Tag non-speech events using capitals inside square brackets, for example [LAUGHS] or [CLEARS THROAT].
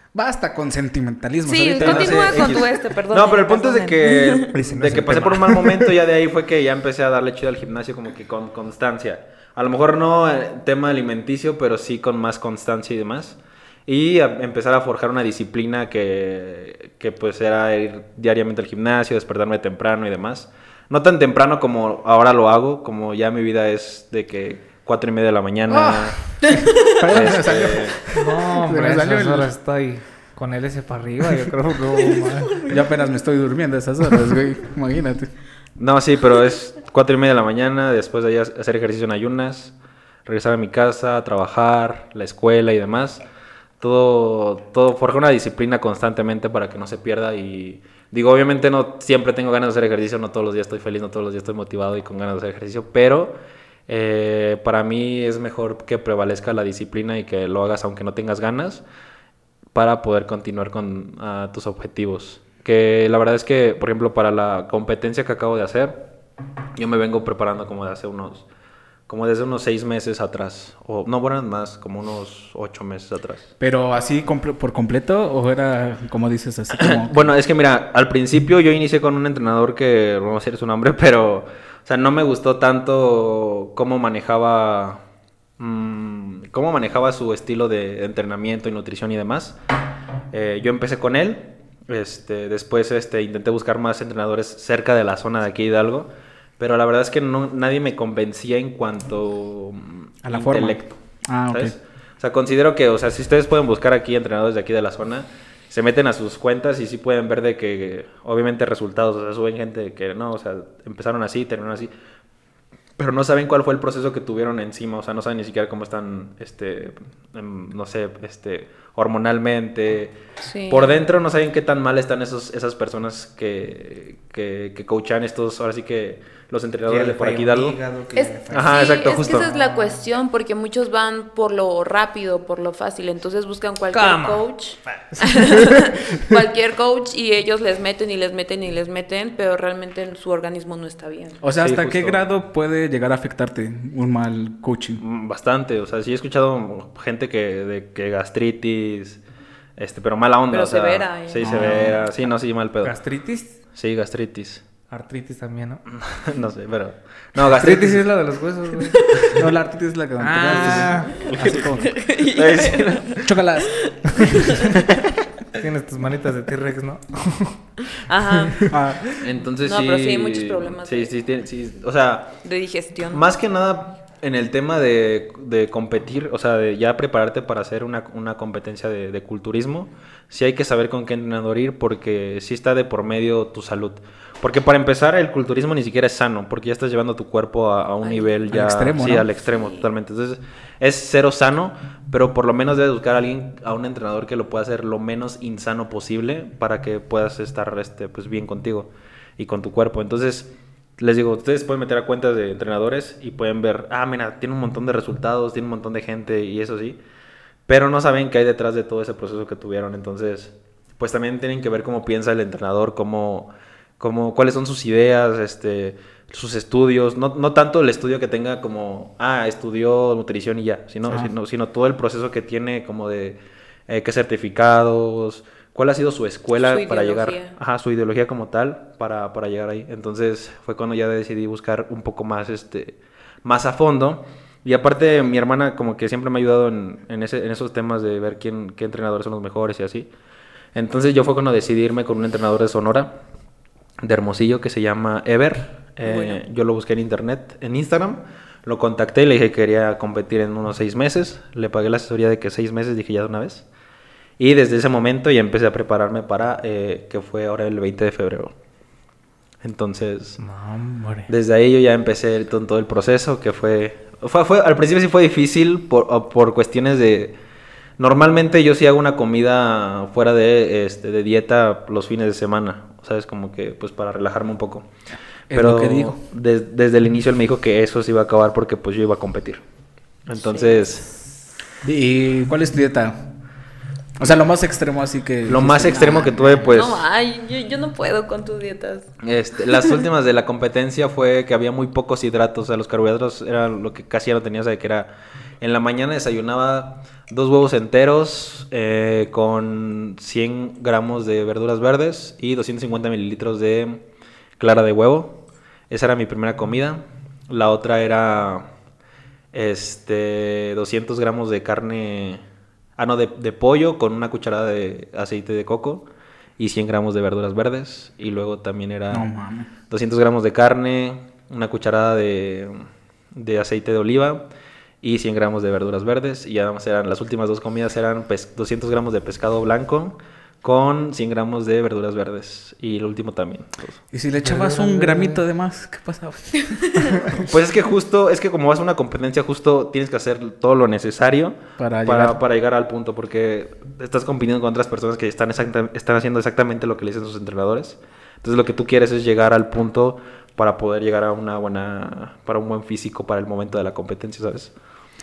Basta con sentimentalismo. Sí, ahorita. con- Continúa No sé, tu X. este, perdón, No, pero el punto es de [LAUGHS] que, Ese no de es que el pasé tema. por un mal momento, ya de ahí fue que ya empecé a darle chido al gimnasio como que con constancia. A lo mejor no eh, tema alimenticio, pero sí con más constancia y demás. Y a- empezar a forjar una disciplina que, que pues era ir diariamente al gimnasio, despertarme temprano y demás. No tan temprano como ahora lo hago, como ya mi vida es de que cuatro y media de la mañana. Ah. Perdón, [LAUGHS] se me [LAUGHS] este, salió. No, Se hombre, me esas salió el- horas estoy con el S para arriba, yo creo. No, man. Yo apenas me estoy durmiendo a esas horas, güey. Imagínate. No, sí, pero es cuatro y media de la mañana, después de ahí hacer ejercicio en ayunas, regresar a mi casa, trabajar, la escuela y demás. Todo, todo forja una disciplina constantemente para que no se pierda y digo, obviamente no siempre tengo ganas de hacer ejercicio, no todos los días estoy feliz, no todos los días estoy motivado y con ganas de hacer ejercicio, pero eh, para mí es mejor que prevalezca la disciplina y que lo hagas aunque no tengas ganas para poder continuar con ah, tus objetivos. Que la verdad es que, por ejemplo, para la competencia que acabo de hacer, yo me vengo preparando como de hace unos, como desde unos seis meses atrás, o no, bueno, más, como unos ocho meses atrás. Pero así comple- por completo, o era como dices, así como. [CLEARS THROAT] Bueno, es que mira, al principio yo inicié con un entrenador que no sé su nombre, [LAUGHS] pero, o sea, no me gustó tanto cómo manejaba, mm, cómo manejaba su estilo de entrenamiento y nutrición y demás. Eh, yo empecé con él, este, después este, intenté buscar más entrenadores cerca de la zona de aquí de Hidalgo Pero la verdad es que no, nadie me convencía en cuanto mm, A la forma. intelecto. Ah, ok. ¿sabes? O sea, considero que, o sea, si ustedes pueden buscar aquí entrenadores de aquí de la zona, se meten a sus cuentas y sí pueden ver de que, obviamente, resultados, o sea, suben gente que no, o sea, empezaron así, terminaron así, pero no saben cuál fue el proceso que tuvieron encima, o sea, no saben ni siquiera cómo están, este, em, no sé, este, hormonalmente, Sí. por dentro no saben qué tan mal están esos, esas personas que, que, que coachan estos, ahora sí que los entrenadores de por aquí de algo. Es, Ajá, sí, exacto, es justo. que esa es la cuestión, porque muchos van por lo rápido, por lo fácil, entonces buscan cualquier Cama. coach, Ah. [LAUGHS] [LAUGHS] cualquier coach y ellos les meten y les meten y les meten, pero realmente su organismo no está bien. O sea, Sí, ¿hasta qué justo. grado puede llegar a afectarte un mal coaching? Mm, Bastante, o sea, sí he escuchado gente que, de, que gastritis, este, pero mala onda, Pero o sea, severa, ¿eh? Sí, Ah. severa, sí, no, sí, mal pedo. Gastritis, sí, gastritis. [LAUGHS] artritis también, ¿no? no sé, pero... No, Gastritis gastritis. es la de los [LAUGHS] huesos, güey. No, la artritis es la que... Ah. Así como... [LAUGHS] Chócalas. Tienes tus manitas de T-Rex, ¿no? Ajá, Ah, [LAUGHS] Entonces No, sí... pero sí hay muchos problemas Sí, de- sí, tiene- sí, o sea, de digestión. más que nada en el tema de, de competir, o sea, de ya prepararte para hacer una, una competencia de, de culturismo, sí hay que saber con qué entrenador ir porque sí está de por medio tu salud. Porque para empezar, el culturismo ni siquiera es sano, porque ya estás llevando tu cuerpo a, a un Al- nivel al ya... extremo, sí, ¿no? al extremo, totalmente. Entonces, es cero sano, pero por lo menos debes buscar a alguien, a un entrenador que lo pueda hacer lo menos insano posible para que puedas estar este, pues, bien contigo y con tu cuerpo. Entonces, les digo, ustedes pueden meter a cuentas de entrenadores y pueden ver, ah, mira, tiene un montón de resultados, tiene un montón de gente y eso sí, pero no saben qué hay detrás de todo ese proceso que tuvieron. Entonces, pues también tienen que ver cómo piensa el entrenador, cómo, cómo, cuáles son sus ideas, este, sus estudios, no, no tanto el estudio que tenga como, ah, estudió nutrición y ya, sino, Ah. sino, sino todo el proceso que tiene como de eh, qué certificados, cuál ha sido su escuela Su para llegar, ideología. ajá, su ideología como tal para, para llegar ahí. Entonces fue cuando ya decidí buscar un poco más, este, más a fondo. Y aparte mi hermana como que siempre me ha ayudado en, en, ese- en esos temas de ver quién, qué entrenadores son los mejores y así. Entonces yo fue cuando decidí irme con un entrenador de Sonora, de Hermosillo, que se llama Ever. Eh, Bueno. Yo lo busqué en internet, en Instagram. Lo contacté y le dije que quería competir en unos seis meses. Le pagué la asesoría de que seis meses, dije ya de una vez. Y desde ese momento ya empecé a prepararme para, eh, que fue ahora el 20 de febrero. Entonces, No, hombre. desde ahí yo ya empecé el- con todo el proceso, que fue, fue, fue- al principio sí fue difícil por, o por cuestiones de... Normalmente yo sí hago una comida fuera de, este, de dieta los fines de semana, ¿sabes? Como que pues para relajarme un poco. Es Pero lo que digo. des- desde el inicio él me dijo que eso se iba a acabar porque pues yo iba a competir. Entonces... ¿Y cuál es tu dieta? O sea, lo más extremo así que... Lo más extremo que tuve, pues. No, ay, yo, yo no puedo con tus dietas. este, las últimas de la competencia fue que había muy pocos hidratos. O sea, los carbohidratos era lo que casi ya no tenía. O sea, que era. En la mañana desayunaba dos huevos enteros eh, con 100 gramos de verduras verdes y 250 mililitros de clara de huevo. Esa era mi primera comida. La otra era. Este. 200 gramos de carne. Ah, no, de, de pollo con una cucharada de aceite de coco y 100 gramos de verduras verdes. Y luego también era No mames. 200 gramos de carne, una cucharada de, de aceite de oliva y 100 gramos de verduras verdes. Y además eran las últimas dos comidas eran pes- 200 gramos de pescado blanco con 100 gramos de verduras verdes. Y el último también. pues. ¿Y si le echabas un gramito de más? ¿Qué pasaba? Pues es que justo, es que como vas a una competencia, justo tienes que hacer todo lo necesario Para llegar. para, para llegar al punto, porque estás compitiendo con otras personas que están, exacta- están haciendo exactamente lo que le dicen sus entrenadores. Entonces lo que tú quieres es llegar al punto para poder llegar a una buena, para un buen físico para el momento de la competencia, ¿sabes?